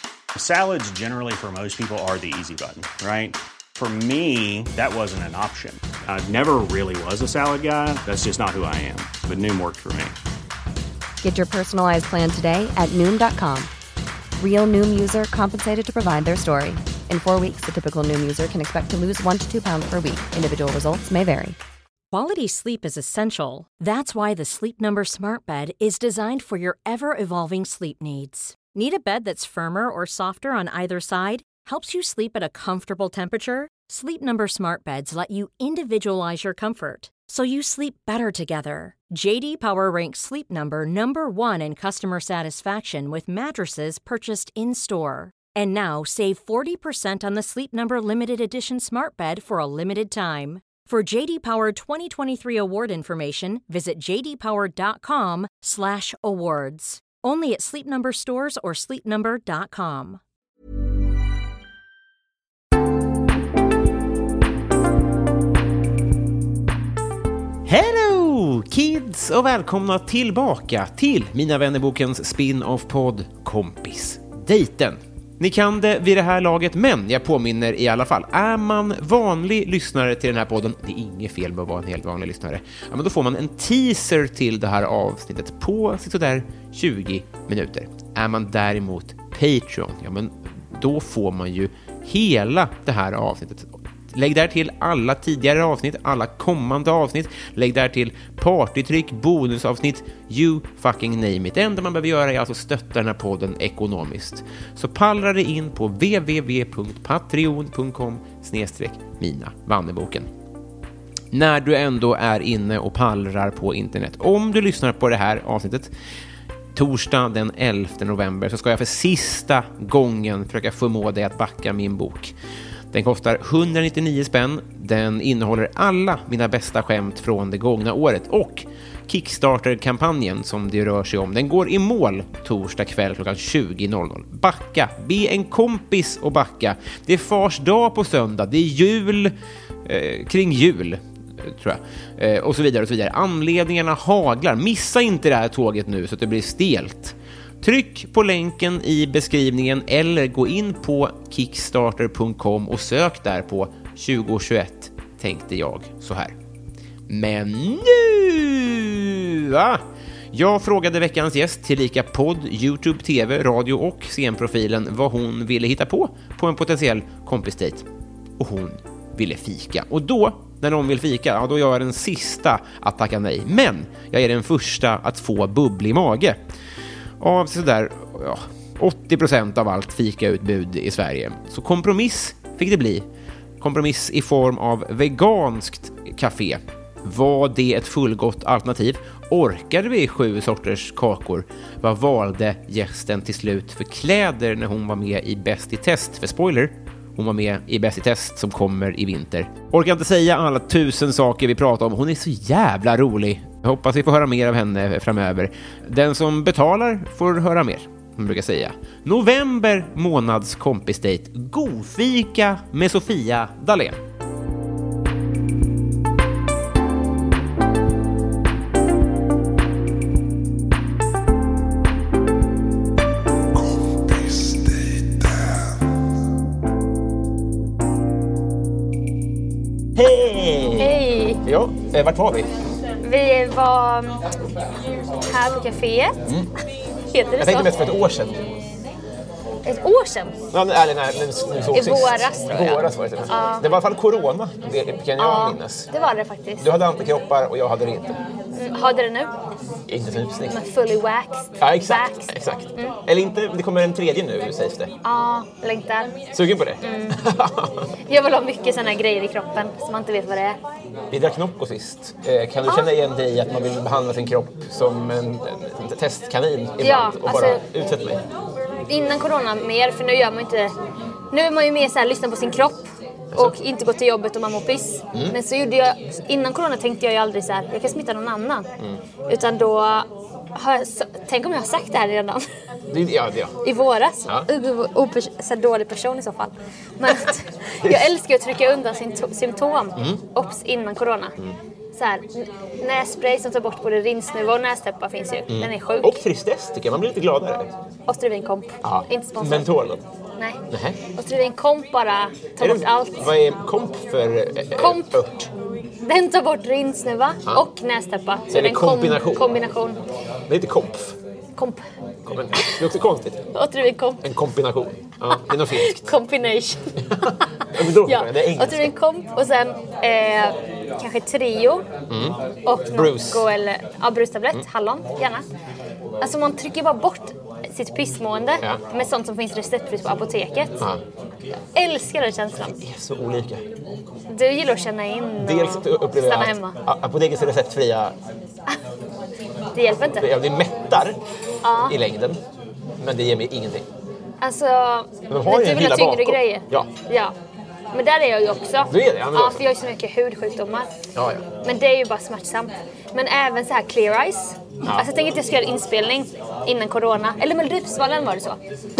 Salads, generally, for most people, are the easy button, right? For me, that wasn't an option. I never really was a salad guy. That's just not who I am. But Noom worked for me. Get your personalized plan today at Noom.com. Real Noom user compensated to provide their story. In four weeks, the typical Noom user can expect to lose one to two pounds per week. Individual results may vary. Quality sleep is essential. That's why the Sleep Number Smart Bed is designed for your ever evolving sleep needs. Need a bed that's firmer or softer on either side? Helps you sleep at a comfortable temperature? Sleep Number Smart Beds let you individualize your comfort so you sleep better together. JD Power ranks Sleep Number number 1 in customer satisfaction with mattresses purchased in-store. And now save 40% on the Sleep Number limited edition Smart Bed for a limited time. For JD Power 2023 award information, visit jdpower.com/awards. Only at Sleep Number stores or sleepnumber.com. Hello kids och välkomna tillbaka till Mina vännerbokens spin-off-podd Kompis Dejten. Ni kan det vid det här laget, men jag påminner i alla fall. Är man vanlig lyssnare till den här podden, det är inget fel med att vara en helt vanlig lyssnare, ja, men då får man en teaser till det här avsnittet på sådär 20 minuter. Är man däremot Patreon, ja men då får man ju hela det här avsnittet. Lägg där till alla tidigare avsnitt, alla kommande avsnitt, lägg där till partytryck, bonusavsnitt, you fucking name it. Det enda man behöver göra är alltså stötta den här podden ekonomiskt. Så pallra dig in på www.patreon.com snedstreck mina Vanneboken när du ändå är inne och pallrar på internet. Om du lyssnar på det här avsnittet torsdag den 11 november så ska jag för sista gången försöka förmå dig att backa min bok. Den kostar 199 spänn, den innehåller alla mina bästa skämt från det gångna året och Kickstarter-kampanjen som det rör sig om, den går i mål torsdag kväll klockan 20.00. Backa! Be en kompis att backa. Det är fars dag på söndag, det är jul eh, kring jul tror jag. Eh, och så vidare och så vidare. Anledningarna haglar. Missa inte det här tåget nu så att det blir stelt. Tryck på länken i beskrivningen eller gå in på kickstarter.com och sök där på 2021 tänkte jag så här. Men nu! Va? Jag frågade veckans gäst, tillika podd, Youtube, TV, radio och scenprofilen vad hon ville hitta på på en potentiell kompisdejt och hon ville fika. Och då, när någon vill fika, ja, då är jag den sista att tacka nej. Men jag är den första att få bubblig mage. Av sådär ja, 80% av allt fikautbud i Sverige. Så kompromiss fick det bli. Kompromiss i form av veganskt café. Var det ett fullgott alternativ? Orkade vi sju sorters kakor? Vad valde gästen till slut för kläder när hon var med i Bäst i test? För spoiler, hon var med i Bäst i test som kommer i vinter. Orkar inte säga alla tusen saker vi pratar om. Hon är så jävla rolig. Jag hoppas vi får höra mer av henne framöver. Den som betalar får höra mer, som man brukar säga. November månads kompisdejt. Godfika med Sofia Dalén. Hej! Hej! Ja, eh, vart var vi? Vi var här på kaféet. Heter det Mm. Jag tänkte så? mest för ett år sedan. Ett år sedan. Ja, nej, eller när, när vi såg I sist. våras, tror jag. Våras var det till och med. Det var i alla fall corona, det kan jag minnas. det var det faktiskt. Du hade antikroppar och jag hade det inte. Mm, Har du det nu? Inte rusning. Men fully waxed. Ja, exakt. Waxed. exakt. Eller inte, det kommer en tredje nu sägs det. Ja, längtar. Sugen på det? Mm. Jag vill ha mycket såna här grejer i kroppen som man inte vet vad det är. Vi drack Nocco sist. Eh, kan du Ah. känna igen dig i att man vill behandla sin kropp som en, en, en testkanin ibland Ja, och alltså- bara utsätt mig? Innan corona mer, för nu gör man ju inte... Nu är man ju mer så här, lyssna på sin kropp och inte gå till jobbet om man mår piss. Mm. Men så gjorde jag... Innan corona tänkte jag ju aldrig så här, jag kan smitta någon annan. Mm. Utan då... Har jag, så, tänk om jag har sagt det här redan? Det, ja, det, ja. I våras? Ja. Ugh, opers- så dålig person i så fall. Mm. Men att jag älskar att trycka undan syn- symptom. Ops, innan corona. så här, n- nässpray som tar bort både rinsnivå och nästäppa finns ju. Mm. Den är sjuk. Och tristess tycker jag, man blir lite gladare. Ostervin komp. Ja. Inte sponsrad. Mentolen. Nej. Nähä. Ostervin komp bara tar Är bort det- allt. Vad är komp för eh, eh, Komp. ört? Den tar bort rinsnäva Ja. och nästäppa. Så det är en kom- kombination. kombination. Det heter kompf. Komp. Kom- Det är också konstigt. Återvin komp. En kombination. Ja, det är något finskt. Combination. Ja, men då- Det är Återvin engelska. komp och sen eh, kanske Trio. Och Mm. Bruce. Mm. Nocco eller ja, brustablett, hallon gärna. Alltså man trycker bara bort sitt pissmående Ja. med sånt som finns receptfritt på apoteket. Ja, Älskar den känslan. det är så olika. Du gillar att känna in Dels och upplever Mm. stanna jag hemma. att a- apotekets receptfria, Det hjälper inte. ja, det mättar i längden. Men det ger mig ingenting. Alltså, de har ju du en vill hylla ha tyngre bakom. grejer. Ja. ja. Men där är jag ju också. Du är det, ja, men då ja, så. för jag har ju så mycket hudsjukdomar. Ja, ja. Men det är ju bara smärtsamt. Men även så här clear eyes. Alltså jag tänker att jag ska göra en inspelning innan corona. Eller Melodifestivalen var det så.